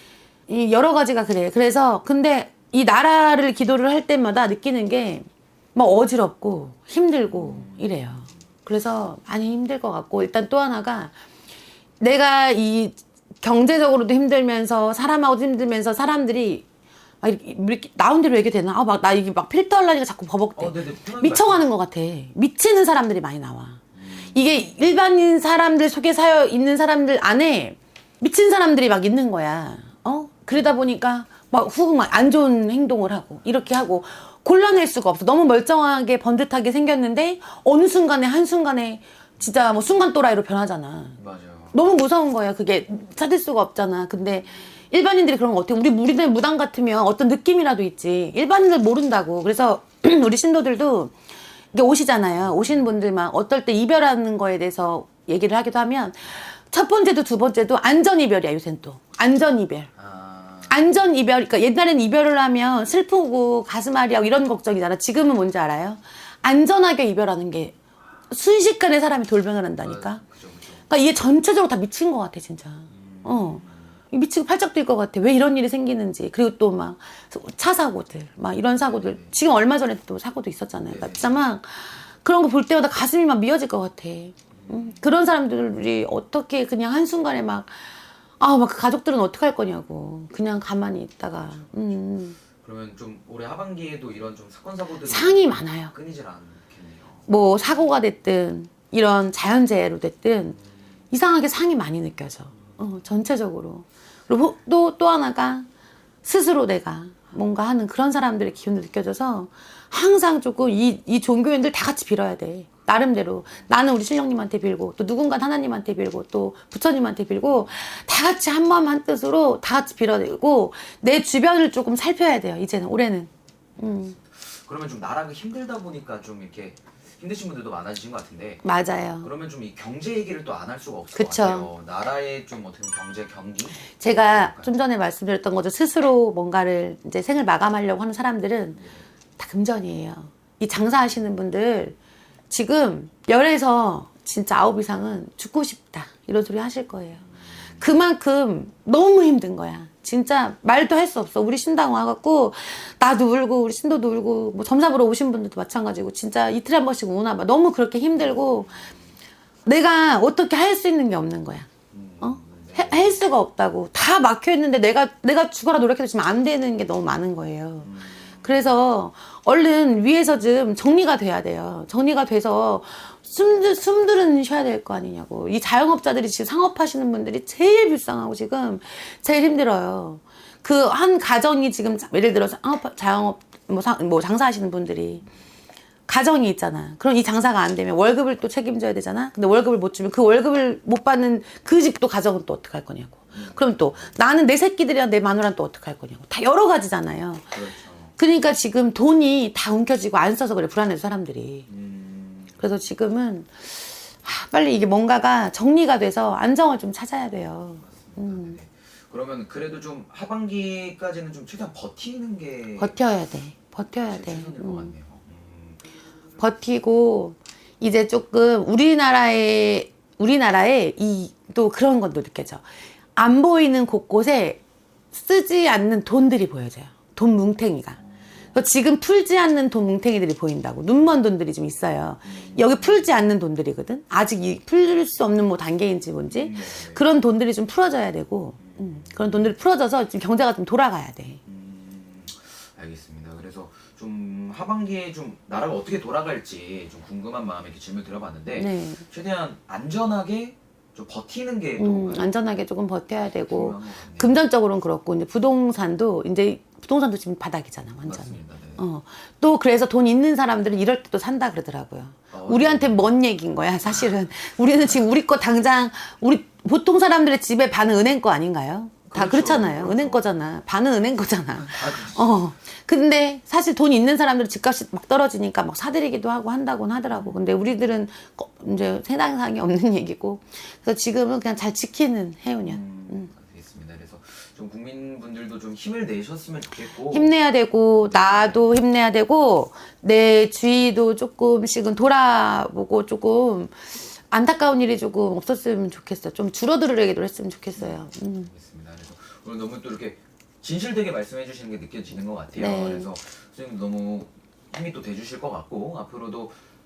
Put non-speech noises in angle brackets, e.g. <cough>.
이 여러 가지가 그래. 그래서 근데 이 나라를 기도를 할 때마다 느끼는 게 막 어지럽고 힘들고 이래요. 그래서 많이 힘들 것 같고 일단 또 하나가 내가 이 경제적으로도 힘들면서 사람하고도 힘들면서 사람들이 막 이렇게, 이렇게 나온 대로 얘기 되나? 아 막 나 이게 막 필터 하려니까 자꾸 버벅대. 어, 미쳐가는 것 같아. 미치는 사람들이 많이 나와. 이게 일반인 사람들 속에 사여 있는 사람들 안에 미친 사람들이 막 있는 거야. 어? 그러다 보니까 막 후 막 안 좋은 행동을 하고 이렇게 하고 골라낼 수가 없어. 너무 멀쩡하게 번듯하게 생겼는데 어느 순간에 한 순간에 진짜 뭐 순간 또라이로 변하잖아. 맞아요. 너무 무서운 거야. 그게 찾을 수가 없잖아. 근데 일반인들이 그런 거 어떻게 우리 우리들 무당 같으면 어떤 느낌이라도 있지. 일반인들 모른다고. 그래서 <clears throat> 우리 신도들도 이게 오시잖아요. 오신 분들만 어떨 때 이별하는 거에 대해서 얘기를 하기도 하면 첫 번째도 두 번째도 안전 이별이야 요새는 또 안전 이별. 아, 안전 이별, 그러니까 옛날엔 이별을 하면 슬프고 가슴 아리하고 이런 걱정이잖아. 지금은 뭔지 알아요? 안전하게 이별하는 게 순식간에 사람이 돌변을 한다니까. 그죠. 그러니까 이게 전체적으로 다 미친 것 같아, 진짜. 어. 이 미치고 팔짝 뛸 것 같아. 왜 이런 일이 생기는지. 그리고 또 막 차 사고들, 막 이런 사고들. 지금 얼마 전에 또 사고도 있었잖아요. 그러니까 진짜 막 그런 거 볼 때마다 가슴이 막 미어질 것 같아. 음, 그런 사람들이 어떻게 그냥 한순간에 막, 아, 막 그 가족들은 어떡할 거냐고. 그냥 가만히 있다가. 음, 그러면 좀 올해 하반기에도 이런 좀 사건 사고들이 상이 많아요. 끊이질 않겠네요. 뭐 사고가 됐든 이런 자연재해로 됐든 이상하게 상이 많이 느껴져. 어, 전체적으로. 그리고 또, 또 하나가 스스로 내가 뭔가 하는 그런 사람들의 기운도 느껴져서 항상 조금 이, 이 종교인들 다 같이 빌어야 돼. 나름대로. 나는 우리 신령님한테 빌고, 또 누군가 하나님한테 빌고, 또 부처님한테 빌고, 다 같이 한 마음 한 뜻으로 다 같이 빌어내고, 내 주변을 조금 살펴야 돼요, 이제는, 올해는. 음, 그러면 좀 나라가 힘들다 보니까 좀 이렇게 힘드신 분들도 많아지신 것 같은데 맞아요. 그러면 좀 이 경제 얘기를 또 안 할 수가 없을 그쵸. 것 같아요. 나라의 좀 어떻게 보면 경제 경기 제가 좀 전에 말씀드렸던 거죠. 스스로 뭔가를 이제 생을 마감하려고 하는 사람들은 다 금전이에요. 이 장사하시는 분들 지금 열에서 진짜 아홉 이상은 죽고 싶다. 이런 소리 하실 거예요. 그만큼 너무 힘든 거야. 진짜 말도 할 수 없어. 우리 신당 와갖고 나도 울고 우리 신도도 울고 뭐 점사 보러 오신 분들도 마찬가지고 진짜 이틀에 한 번씩 오나 봐. 너무 그렇게 힘들고 내가 어떻게 할 수 있는 게 없는 거야. 어? 해- 할 수가 없다고 다 막혀 있는데 내가 내가 죽어라 노력해도 지금 안 되는 게 너무 많은 거예요. 그래서 얼른 위에서 좀 정리가 돼야 돼요. 정리가 돼서 숨들 숨들은 쉬어야 될 거 아니냐고. 이 자영업자들이 지금 상업하시는 분들이 제일 불쌍하고 지금 제일 힘들어요. 그 한 가정이 지금 예를 들어서 상업 자영업 뭐, 상, 뭐 장사하시는 분들이 가정이 있잖아. 그럼 이 장사가 안 되면 월급을 또 책임져야 되잖아. 근데 월급을 못 주면 그 월급을 못 받는 그집또 가정은 또 어떡할 거냐고. 그럼 또 나는 내 새끼들이랑 내 마누라는 또 어떡할 거냐고. 다 여러 가지잖아요. 그렇죠. 그러니까 지금 돈이 다 움켜쥐고 안 써서 그래 불안해서 사람들이. 음, 그래서 지금은 하, 빨리 이게 뭔가가 정리가 돼서 안정을 좀 찾아야 돼요. 음. 네. 그러면 그래도 좀 하반기까지는 좀 최대한 버티는 게 버텨야 돼. 버텨야 돼. 최선일 것 음. 같네요. 음, 버티고 이제 조금 우리나라의 우리나라에 이또 그런 것도 느껴져. 안 보이는 곳곳에 쓰지 않는 돈들이 보여져요. 돈 뭉탱이가. 그래서 지금 풀지 않는 돈 뭉탱이들이 보인다고. 눈먼 돈들이 좀 있어요. 여기 풀지 않는 돈들이거든. 아직 이풀수 없는 뭐 단계인지 뭔지. 그런 돈들이 좀 풀어져야 되고. 음, 그런 돈들이 풀어져서 지금 경제가 좀 돌아가야 돼. 음, 알겠습니다. 그래서 좀 하반기에 좀 나라가 어떻게 돌아갈지 좀 궁금한 마음에 이렇게 질문 드려봤는데 네. 최대한 안전하게 좀 버티는 게또 음, 안전하게 조금 버텨야 되고. 금전적으로는 그렇고 이제 부동산도 이제 부동산도 지금 바닥이잖아 완전. 맞습니다. 네. 어. 또 그래서 돈 있는 사람들은 이럴 때 또 산다 그러더라고요. 어, 우리한테 먼 얘기인 거야 사실은. 우리는 지금 우리 거 당장 우리 보통 사람들의 집에 반은 은행 거 아닌가요? 다 그렇죠. 그렇잖아요 그렇죠. 은행 거잖아. 반은 은행 거잖아. 아, 그렇죠. 어. 근데 사실 돈 있는 사람들은 집값이 막 떨어지니까 막 사들이기도 하고 한다고는 하더라고. 근데 우리들은 거- 이제 세상상에 없는 <laughs> 얘기고. 그래서 지금은 그냥 잘 지키는 해운년. 음, 알겠습니다. 그래서 좀 국민분들도 좀 힘을 내셨으면 좋겠고 힘내야 되고 나도 힘내야 되고 내 주위도 조금씩은 돌아보고 조금 안타까운 일이 조금 없었으면 좋겠어. 좀 줄어들게도 했으면 좋겠어요. 음. 알겠습니다. 그래서 오늘 너무 또 이렇게 진실되게 말씀해 주시는 게 느껴지는 것 같아요. 네. 그래서 선생님 너무 힘이 또 돼주실 것 같고 앞으로도